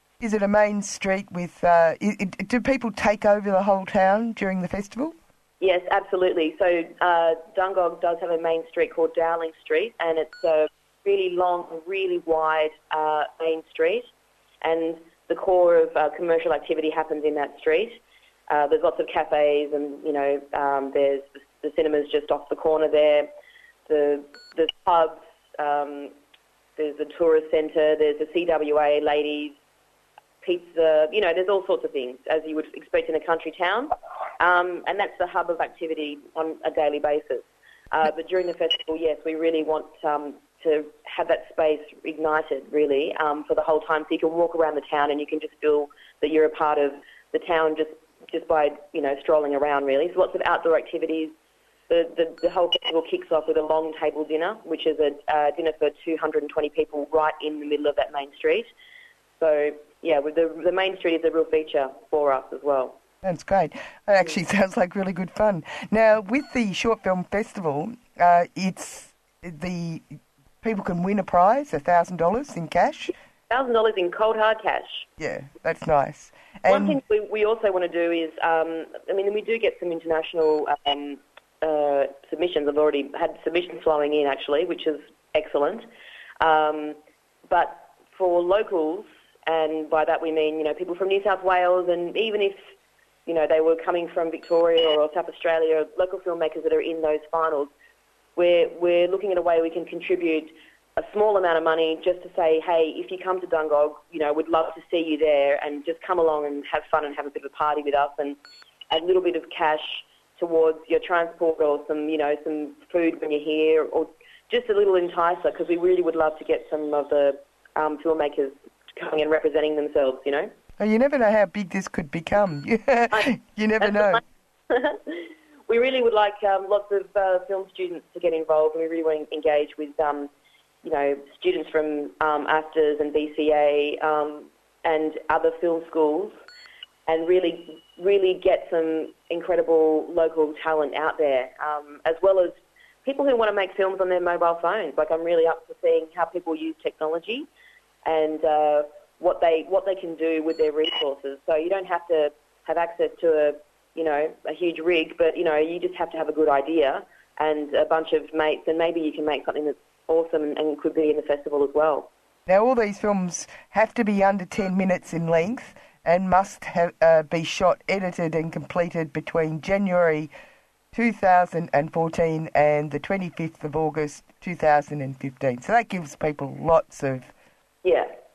is it a main street with? Uh, i i do people take over the whole town during the festival? Yes, absolutely. So uh, Dungog does have a main street called Dowling Street, and it's a really long, really wide uh, main street, and the core of uh, commercial activity happens in that street. Uh, there's lots of cafes, and you know, um, there's the cinemas just off the corner there. The there's pubs. Um, there's a tourist centre. There's the CWA ladies pizza. You know, there's all sorts of things as you would expect in a country town, um, and that's the hub of activity on a daily basis. Uh, but during the festival, yes, we really want um, to have that space ignited, really, um, for the whole time, so you can walk around the town and you can just feel that you're a part of the town just just by you know strolling around, really. So lots of outdoor activities. The, the, the whole festival kicks off with a long table dinner, which is a uh, dinner for 220 people right in the middle of that main street. So yeah, the the main street is a real feature for us as well. That's great. That actually sounds like really good fun. Now, with the short film festival, uh, it's the people can win a prize, a thousand dollars in cash. Thousand dollars in cold hard cash. Yeah, that's nice. One thing we, we also want to do is, um, I mean, we do get some international um, uh, submissions. I've already had submissions flowing in actually, which is excellent. Um, but for locals, and by that we mean, you know, people from New South Wales, and even if you know they were coming from Victoria or South Australia, local filmmakers that are in those finals, we're we're looking at a way we can contribute a small amount of money just to say, hey, if you come to Dungog, you know, we'd love to see you there and just come along and have fun and have a bit of a party with us and a little bit of cash towards your transport or some, you know, some food when you're here or just a little enticer because we really would love to get some of the um, filmmakers coming and representing themselves, you know. oh, you never know how big this could become. you never know. we really would like um, lots of uh, film students to get involved, and we really want to engage with, um, you know, students from um, AFTRS and BCA um, and other film schools, and really, really get some incredible local talent out there, um, as well as people who want to make films on their mobile phones. Like I'm really up for seeing how people use technology and uh, what they what they can do with their resources. So you don't have to have access to a you know a huge rig, but you know you just have to have a good idea and a bunch of mates, and maybe you can make something that's awesome and, could be in the festival as well. Now, all these films have to be under 10 minutes in length and must have, uh, be shot, edited, and completed between January 2014 and the 25th of August 2015. So that gives people lots of Yeah.